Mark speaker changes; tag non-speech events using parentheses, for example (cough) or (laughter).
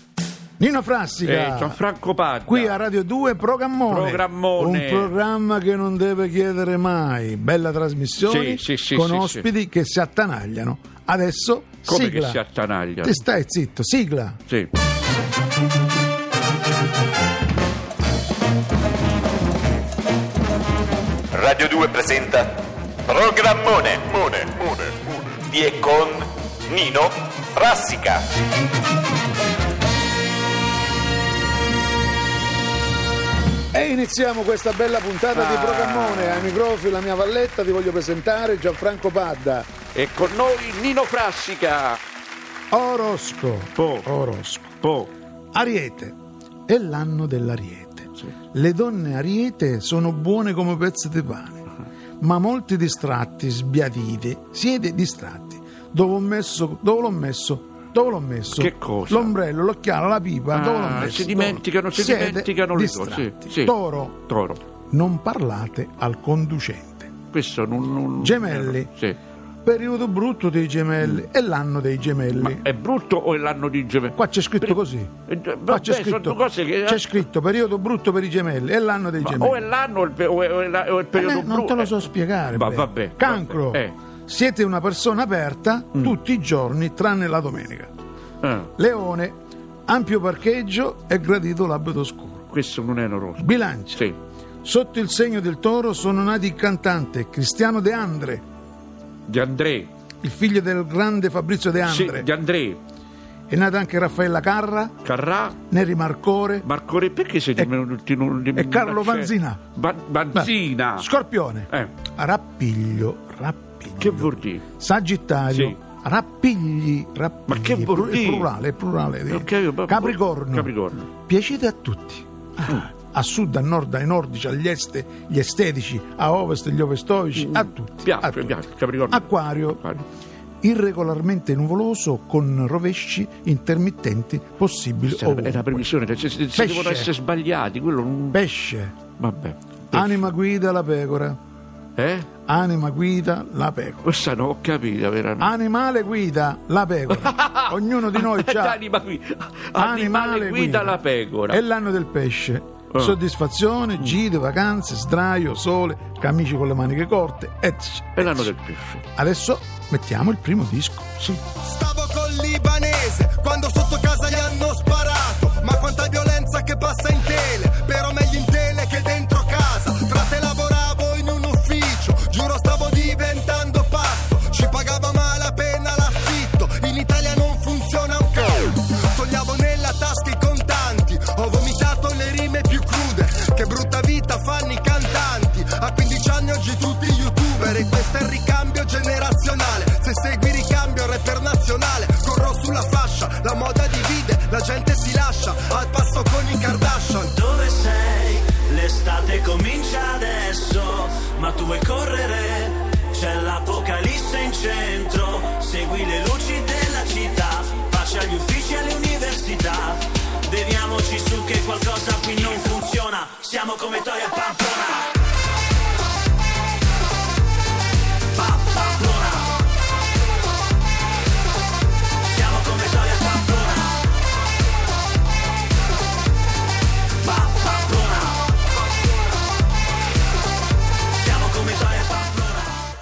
Speaker 1: Nino Frassica.
Speaker 2: Eh, Gianfranco Padda.
Speaker 1: Qui a Radio 2 programmone.
Speaker 2: Programmone.
Speaker 1: Un programma che non deve chiedere mai. Bella trasmissione
Speaker 2: Sì, sì, sì,
Speaker 1: con
Speaker 2: sì,
Speaker 1: ospiti che si attanagliano. Adesso
Speaker 2: Come
Speaker 1: sigla.
Speaker 2: che si attanaglia?
Speaker 1: Ti stai zitto, sigla.
Speaker 2: Sì.
Speaker 3: Radio 2 presenta Programmone Mone, Mone, di e con Nino Frassica.
Speaker 1: E iniziamo questa bella puntata di programmone. Ai microfoni la mia valletta ti voglio presentare Gianfranco Padda.
Speaker 2: E con noi Nino Frassica.
Speaker 1: Orosco.
Speaker 2: Po.
Speaker 1: Orosco.
Speaker 2: Po.
Speaker 1: Ariete. È l'anno dell'Ariete.
Speaker 2: Sì.
Speaker 1: Le donne ariete sono buone come pezzi di pane,
Speaker 2: Uh-huh.
Speaker 1: ma molti distratti, sbiadite, siete distratti. Dove ho messo, dove l'ho messo, dove l'ho messo?
Speaker 2: Che cosa?
Speaker 1: L'ombrello, l'occhiale, la pipa,
Speaker 2: Ah,
Speaker 1: dove l'ho messo?
Speaker 2: si dimenticano, si
Speaker 1: Siete
Speaker 2: dimenticano le cose, sì,
Speaker 1: distratti.
Speaker 2: sì.
Speaker 1: Toro,
Speaker 2: Toro.
Speaker 1: non parlate al conducente.
Speaker 2: Questo non... non-
Speaker 1: Gemelli.
Speaker 2: Sì.
Speaker 1: Periodo brutto dei gemelli, è l'anno dei gemelli.
Speaker 2: Ma è brutto o è l'anno di gemelli?
Speaker 1: Qua c'è scritto così.
Speaker 2: Eh, già,
Speaker 1: Qua
Speaker 2: vabbè,
Speaker 1: c'è
Speaker 2: sono
Speaker 1: scritto,
Speaker 2: due cose che...
Speaker 1: c'è scritto periodo brutto per i gemelli, è l'anno dei
Speaker 2: Ma
Speaker 1: gemelli.
Speaker 2: o è l'anno o il, pe- o è, o è la- o è il
Speaker 1: Eh,
Speaker 2: periodo
Speaker 1: non
Speaker 2: blu,
Speaker 1: te lo
Speaker 2: eh.
Speaker 1: so spiegare.
Speaker 2: Va-
Speaker 1: bene.
Speaker 2: vabbè,
Speaker 1: Cancro,
Speaker 2: vabbè, eh. Mm.
Speaker 1: siete una persona aperta tutti i giorni tranne la domenica.
Speaker 2: Ah,
Speaker 1: Leone, ampio parcheggio e gradito l'abito scuro.
Speaker 2: questo non è un oroscopo.
Speaker 1: Bilancia,
Speaker 2: Sì.
Speaker 1: sotto il segno del toro sono nati il cantante Cristiano De Andre,
Speaker 2: Di André.
Speaker 1: il figlio del grande Fabrizio De
Speaker 2: Sì,
Speaker 1: Andre.
Speaker 2: di André.
Speaker 1: È nata anche Raffaella Carra,
Speaker 2: Carrà.
Speaker 1: Neri Marcore
Speaker 2: Marco Re, perché siete... E,
Speaker 1: Ecco. e Carlo Vanzina.
Speaker 2: Vanzina.
Speaker 1: Scorpione,
Speaker 2: Eh.
Speaker 1: Rappiglio, Rappiglio.
Speaker 2: Che vuol dire?
Speaker 1: Sagittario,
Speaker 2: Sì.
Speaker 1: Rappigli, rappigli,
Speaker 2: Ma che vuol
Speaker 1: plu- è
Speaker 2: dire?
Speaker 1: plurale, è plurale.
Speaker 2: Eh, ok, va-
Speaker 1: Capricorno.
Speaker 2: Capricorno.
Speaker 1: Piacete a tutti. Ah, A sud, a nord, ai nordici, agli est, gli estetici, a ovest, gli ovestoici, a tutti.
Speaker 2: Mm. Piace,
Speaker 1: a tutti.
Speaker 2: piace, Capricorno.
Speaker 1: Acquario.
Speaker 2: Acquario.
Speaker 1: Irregolarmente nuvoloso con rovesci intermittenti possibili
Speaker 2: Questa È una- è una
Speaker 1: ovunque.
Speaker 2: previsione, cioè, se, se- se
Speaker 1: Pesce.
Speaker 2: devono essere sbagliati, quello non...
Speaker 1: Pesce,
Speaker 2: Vabbè.
Speaker 1: anima guida la pecora,
Speaker 2: Eh?
Speaker 1: anima guida la pecora.
Speaker 2: Questa non ho capito veramente.
Speaker 1: Animale guida la
Speaker 2: (laughs)
Speaker 1: pecora. Ognuno di noi ha
Speaker 2: Anima qui. Animale guida la pecora.
Speaker 1: È l'anno del pesce.
Speaker 2: Ah.
Speaker 1: Soddisfazione, gite, vacanze, sdraio, sole, camici con le maniche corte, etc.
Speaker 2: È l'anno del pesce.
Speaker 1: Adesso mettiamo il primo disco.
Speaker 4: Stavo col libanese quando sotto casa gli hanno sparato. Ma quanta violenza che passa in tele, però meglio in tele che dentro casa. Frate lavoravo in un ufficio, giuro stavo diventando pazzo. Ci pagava malapena l'affitto, in Italia non funziona un cazzo. Togliavo nella tasca i contanti, ho vomitato le rime più crude. Che brutta vita fanno i cantanti. A 15 anni oggi tutti youtuber e questo è il ricambio generazionale. Se segui ricambio rapper nazionale, corro sulla fascia, la moda divide, la gente si lascia, al passo con i Kardashian.
Speaker 5: Dove sei? L'estate comincia adesso, ma tu vuoi correre? C'è l'apocalisse in centro, segui le luci della città, faccia agli uffici e alle università. Beviamoci su che qualcosa qui non funziona, siamo come Toia e Pamplona. Pa- Pamplona. Siamo come Toia e Pamplona. Pa- Pamplona. Siamo come Toia e Pamplona.